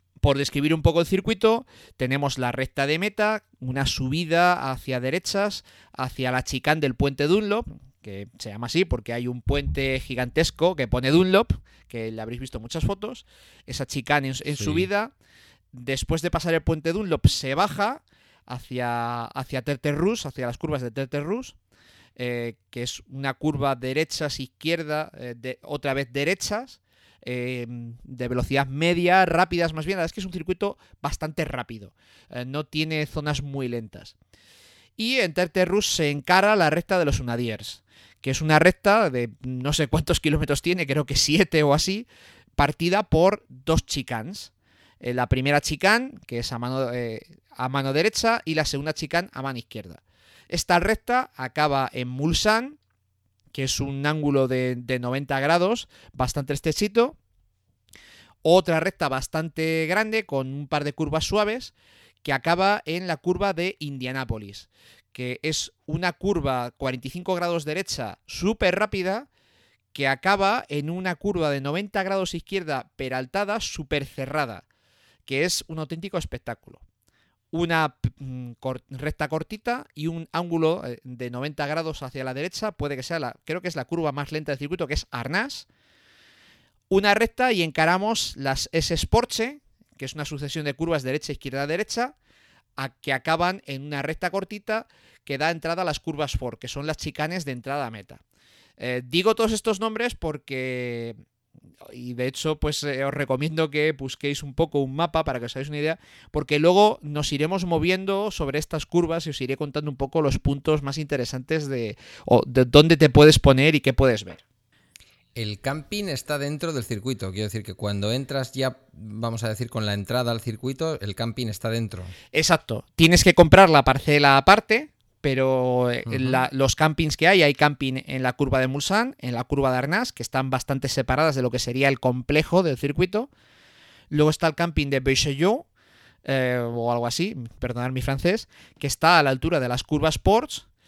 Por describir un poco el circuito, tenemos la recta de meta, una subida hacia derechas, hacia la chicane del puente Dunlop, que se llama así porque hay un puente gigantesco que pone Dunlop, que le habréis visto en muchas fotos. Esa chicane en, en Sí. subida, después de pasar el puente Dunlop, se baja hacia, hacia Terterrus, hacia las curvas de Terterrus, eh, que es una curva derechas, izquierda, eh, otra vez derechas, eh, de velocidad media, rápidas más bien. Es que es un circuito bastante rápido. no tiene zonas muy lentas. Y en Terterrus se encara la recta de los Unadiers, que es una recta de no sé cuántos kilómetros tiene, creo que siete o así, partida por dos chicanes. Eh, la primera chicane, que es a mano, eh, a mano derecha, y la segunda chicane a mano izquierda. Esta recta acaba en Mulsanne, que es un ángulo de, de 90 grados, bastante estrechito. Otra recta bastante grande, con un par de curvas suaves, que acaba en la curva de Indianápolis, que es una curva 45 grados derecha súper rápida, que acaba en una curva de 90 grados izquierda peraltada súper cerrada, que es un auténtico espectáculo. Una mm, recta cortita y un ángulo eh, de 90 grados hacia la derecha, puede que sea la, creo que es la curva más lenta del circuito, que es Arnás. Una recta y encaramos las S Sportse, que es una sucesión de curvas derecha, izquierda, derecha, a- que acaban en una recta cortita que da entrada a las curvas Ford, que son las chicanes de entrada a meta. Eh, digo todos estos nombres porque, y de hecho, pues eh, os recomiendo que busquéis un poco un mapa para que os hagáis una idea, porque luego nos iremos moviendo sobre estas curvas y os iré contando un poco los puntos más interesantes de, o de dónde te puedes poner y qué puedes ver. El camping está dentro del circuito. Quiero decir que cuando entras ya, vamos a decir, con la entrada al circuito, el camping está dentro. Exacto. Tienes que comprar la parcela aparte, pero eh, la- los campings que hay, hay camping en la curva de Mulsanne, en la curva de Arnás, que están bastante separadas de lo que sería el complejo del circuito. Luego está el camping de Beaucheyot, eh, o algo así, perdonad mi francés, que está a la altura de las curvas Sports.